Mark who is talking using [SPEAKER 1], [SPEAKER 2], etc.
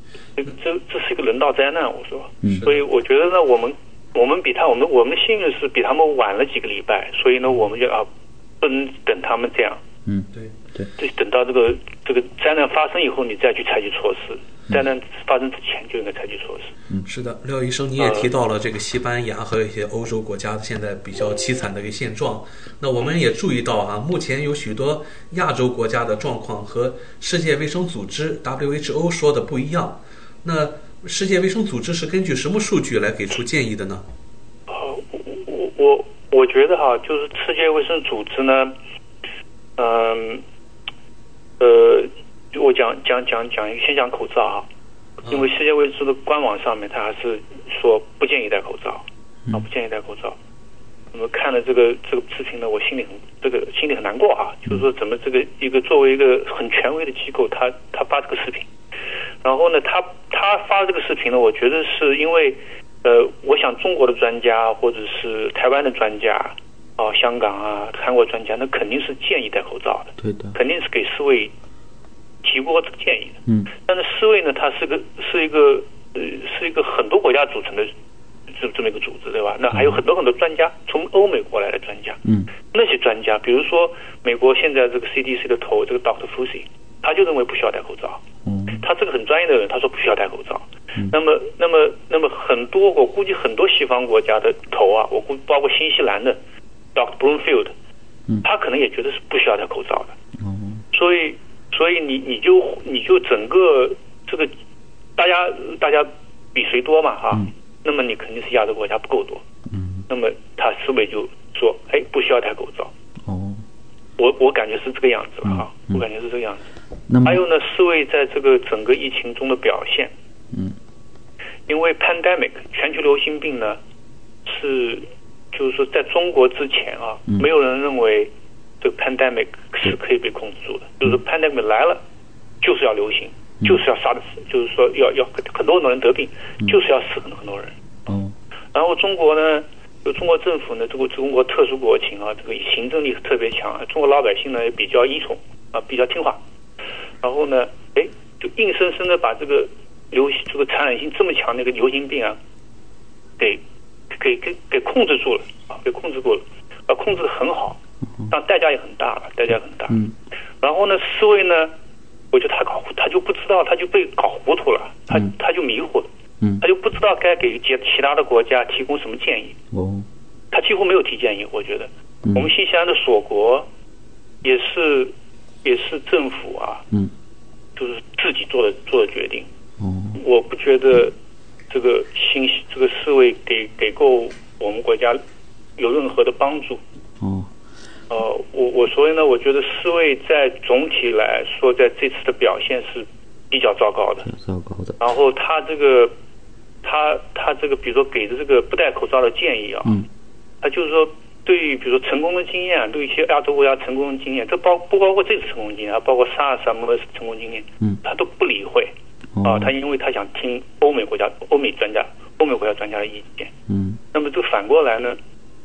[SPEAKER 1] 这个这这是一个人道灾难，我说。
[SPEAKER 2] 嗯。
[SPEAKER 1] 所以我觉得呢，我们我们比他我们我们的幸运是比他们晚了几个礼拜，所以呢，我们就啊不能等他们这样，
[SPEAKER 2] 嗯
[SPEAKER 3] 对。
[SPEAKER 1] 得等到这个这个灾难发生以后，你再去采取措施。灾难发生之前就应该采取措施。
[SPEAKER 3] 嗯，是的，廖医生，你也提到了这个西班牙和一些欧洲国家现在比较凄惨的一个现状。那我们也注意到啊，目前有许多亚洲国家的状况和世界卫生组织 WHO 说的不一样。那世界卫生组织是根据什么数据来给出建议的呢？
[SPEAKER 1] 呃，我我我觉得哈，就是世界卫生组织呢，嗯，呃，我讲讲讲讲先讲口罩哈，因为世界卫生组织的官网上面，它还是说不建议戴口罩，啊，不建议戴口罩。那么看了这个这个视频呢，我心里很这个心里很难过啊，就是说怎么这个一个作为一个很权威的机构，他他发这个视频。然后呢，他他发这个视频呢，我觉得是因为，呃，我想中国的专家或者是台湾的专家，啊，香港啊，韩国专家，那肯定是建议戴口罩的，
[SPEAKER 2] 对的，
[SPEAKER 1] 肯定是给世卫提过这个建议的。
[SPEAKER 2] 嗯，
[SPEAKER 1] 但是世卫呢，它是个是一个呃是一个很多国家组成的这这么一个组织，对吧？那还有很多很多专家，从欧美过来的专家，
[SPEAKER 2] 嗯，
[SPEAKER 1] 那些专家，比如说美国现在这个 CDC 的头这个 Dr. Fauci，他就认为不需要戴口罩。
[SPEAKER 2] 嗯，
[SPEAKER 1] 他这个很专业的人，他说不需要戴口罩。那么，那么，那么很多，我估计很多西方国家的头啊，我估包括新西兰的 Dr. Broomfield，
[SPEAKER 2] 嗯，
[SPEAKER 1] 他可能也觉得是不需要戴口罩的。
[SPEAKER 2] 嗯，
[SPEAKER 1] 所以，所以你你就你就整个这个大家大家比谁多嘛哈，那么你肯定是亚洲国家不够多。
[SPEAKER 2] 嗯，
[SPEAKER 1] 那么他思维就说，哎，不需要戴口罩。
[SPEAKER 2] 哦，
[SPEAKER 1] 我我感觉是这个样子了哈，我感觉是这个样子。
[SPEAKER 2] 那么
[SPEAKER 1] 还有呢，世卫在这个整个疫情中的表现，
[SPEAKER 2] 嗯，
[SPEAKER 1] 因为 pandemic 全球流行病呢，是就是说在中国之前啊，
[SPEAKER 2] 嗯。
[SPEAKER 1] 没有人认为这个 pandemic 是可以被控制住的，就是 pandemic 来了就是要流行，就是要杀的死，就是说要要很多很多人得病，就是要死很多很多人。
[SPEAKER 2] 嗯，
[SPEAKER 1] 然后中国呢，就中国政府呢，这个中国特殊国情啊，这个行政力特别强，啊中国老百姓呢也比较依从啊，比较听话。然后呢，哎，就硬生生的把这个流行这个传染性这么强的一个流行病啊，给给给给控制住了啊，给控制住了，啊，控制的很好，但代价也很大了，代价很大。
[SPEAKER 2] 嗯。
[SPEAKER 1] 然后呢，世卫呢，我觉得他搞他就不知道，他就被搞糊涂了，他他就迷糊了，
[SPEAKER 2] 嗯，
[SPEAKER 1] 他就不知道该给其其他的国家提供什么建议。
[SPEAKER 2] 哦，
[SPEAKER 1] 他几乎没有提建议，我觉得，我们新西兰的锁国也是也是政府啊，
[SPEAKER 2] 嗯，
[SPEAKER 1] 就是自己做的做的决定。
[SPEAKER 2] 哦，
[SPEAKER 1] 我不觉得这个信息这个世卫给给够我们国家有任何的帮助。
[SPEAKER 2] 哦，
[SPEAKER 1] 呃，我我所以呢，我觉得世卫在总体来说，在这次的表现是比较糟糕的。
[SPEAKER 2] 糟糕的。
[SPEAKER 1] 然后他这个，他他这个，比如说给的这个不戴口罩的建议啊，
[SPEAKER 2] 嗯，
[SPEAKER 1] 他就是说，对于比如说成功的经验，对一些亚洲国家成功的经验，这包不包括这次成功经验，还包括 SARS 什么的成功经验，
[SPEAKER 2] 嗯，
[SPEAKER 1] 他都不理会。
[SPEAKER 2] 哦
[SPEAKER 1] 啊，他因为他想听欧美国家、欧美专家、欧美国家专家的意见。
[SPEAKER 2] 嗯，
[SPEAKER 1] 那么这反过来呢，